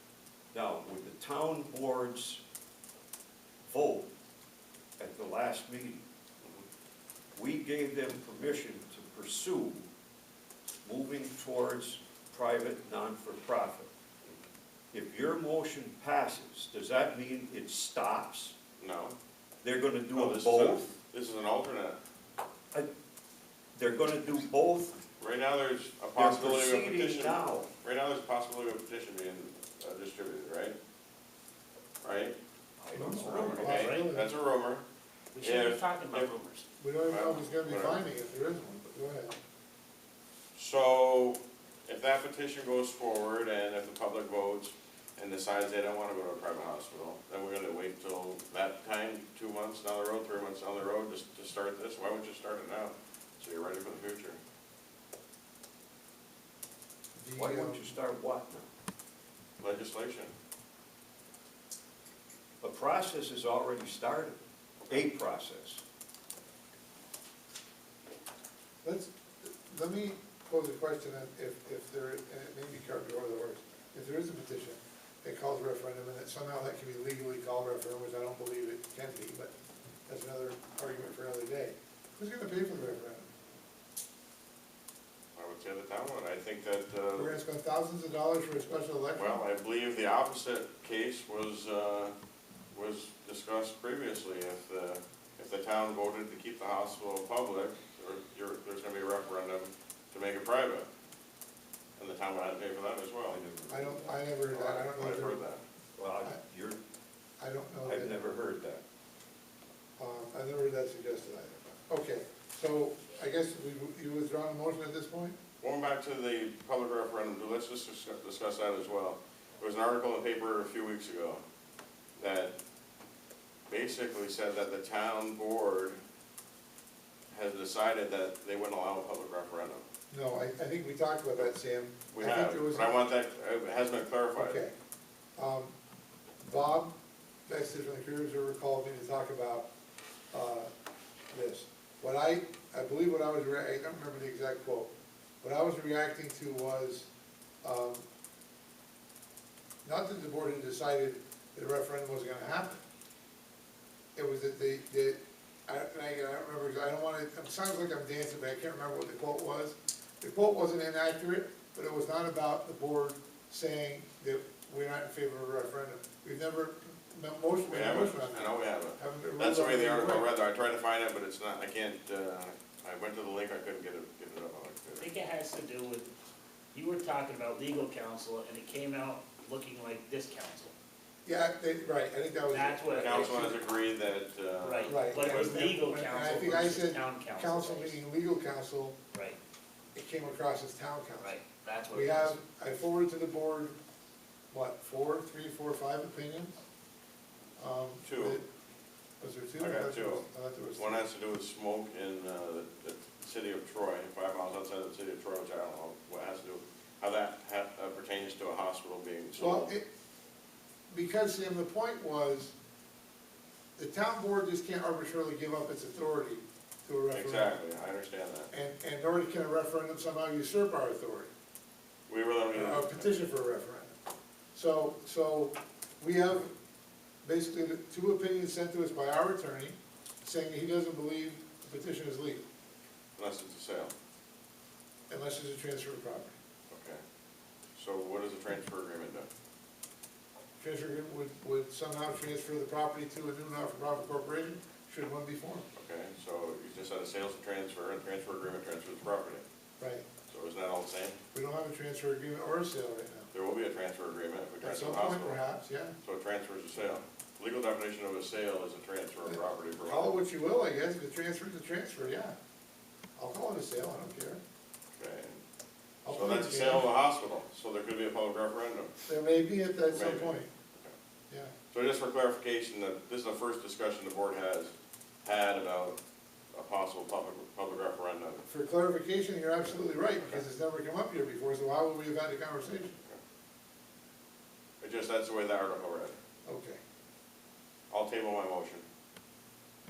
Now, with the town board's vote at the last meeting, we gave them permission to pursue moving towards private, non-for-profit. If your motion passes, does that mean it stops? No. They're gonna do No, this both? is a- This is an alternate. They're gonna do both? Right now, there's a They're possibility of a proceeding petition. now. Right now, there's a possibility of a petition being uh, distributed, right? Right? I don't It's know. rumor. Okay, that's a rumor. We shouldn't Yeah. be talking about Yeah. rumors. We don't even know if it's gonna be Whatever. binding if there is one, but go ahead. So if that petition goes forward and if the public votes and decides they don't wanna go to a private hospital, then we're gonna wait till that time, two months down the road, three months down the road, just to start this? Why wouldn't you start it now? So you're ready for the future. The, Why um, don't you start what now? Legislation. The process is already started, a process. Let's, let me pose a question, and if, if there, and it may be carved over the words. If there is a petition that calls referendum, and that somehow that can be legally called referendum, which I don't believe it can be, but that's another argument for another day. Who's gonna pay for the referendum? I would say the town would. I think that, uh. We're gonna spend thousands of dollars for a special election? Well, I believe the opposite case was, uh, was discussed previously. If the, if the town voted to keep the hospital public, or you're, there's gonna be a referendum to make it private. And the town would have to pay for that as well. I don't, I never, heard that. I don't know, I've if heard there- that. Well, you're, I don't know. I've that- never heard that. Um, I never heard that suggested either. Okay, so I guess we, you withdraw the motion at this point? Going back to the public referendum, let's just discuss- discuss that as well. There was an article in the paper a few weeks ago that basically said that the town board has decided that they wouldn't allow a public referendum. No, I, I think we talked about that, Sam. We I think have, there was- but I want that, it has been clarified. Okay. Um, Bob, Baxter from the Career Observer called me to talk about, uh, this. What I, I believe what I was, rea- I don't remember the exact quote. What I was reacting to was, um, not that the board had decided that a referendum was gonna happen. It was that they, that, I, and I, I don't remember, I don't wanna, it sounds like I'm dancing, but I can't remember what the quote was. The quote wasn't inaccurate, but it was not about the board saying that we're not in favor of a referendum. We've never, no, motion, We we have have a it, motion on I that. know we have it. Haven't been That's the ruled way the out either article way. read, though, I tried to find it, but it's not, I can't, uh, I went to the link, I couldn't get it, get it up on my I computer. think it has to do with, you were talking about legal counsel, and it came out looking like this counsel. Yeah, they, right, I think that was. it. That's what, The right, council has agreed that, uh. Right, but it was and- legal and I counsel think I versus said town counsel. Council meaning legal counsel, Right, it came across as town right, council. that's what We it was. have, I forwarded to the board, what, four, three, four, five opinions? Um, Two. that- Was there two? I got thought there two. was- I thought there was One three. has to do with smoke in, uh, the, the city of Troy, five miles outside of the city of Troy, which I don't know what has to do, how that ha, uh, pertains to a hospital being Well, sold. it, because Sam, the point was, the town board just can't arbitrarily give up its authority to a referendum. Exactly, I understand that. And, and nor can a referendum somehow usurp our authority. We really don't need. a Uh, petition for a referendum. So, so we have basically the two opinions sent to us by our attorney saying that he doesn't believe the petition is legal Unless it's a sale, unless it's a transfer of property. okay. So what does the transfer agreement do? Transfer agreement would, would somehow transfer the property to a new not-for-profit corporation, should one be formed, Okay, so you just had a sales and transfer, and transfer agreement transfers the property. right? So isn't that all the same? We don't have a transfer agreement or a sale right now. There will be a transfer agreement if we At transfer some the hospital. point perhaps, yeah. So a transfer is a sale. Legal definition of a sale is a transfer of property. for- Call it what you will, I guess, if it transfers, a transfer, yeah. I'll call it a sale, I don't care. Okay. I'll So put it that's a in. sale of the hospital, so there could be a public referendum. There may be at, at some Maybe. point, yeah. So just for clarification, that this is the first discussion the board has had about a possible public, public referendum. For clarification, you're absolutely right, because it's never come up here before, so why would we have had the conversation? It just, that's the way the article read. Okay, I'll table my motion.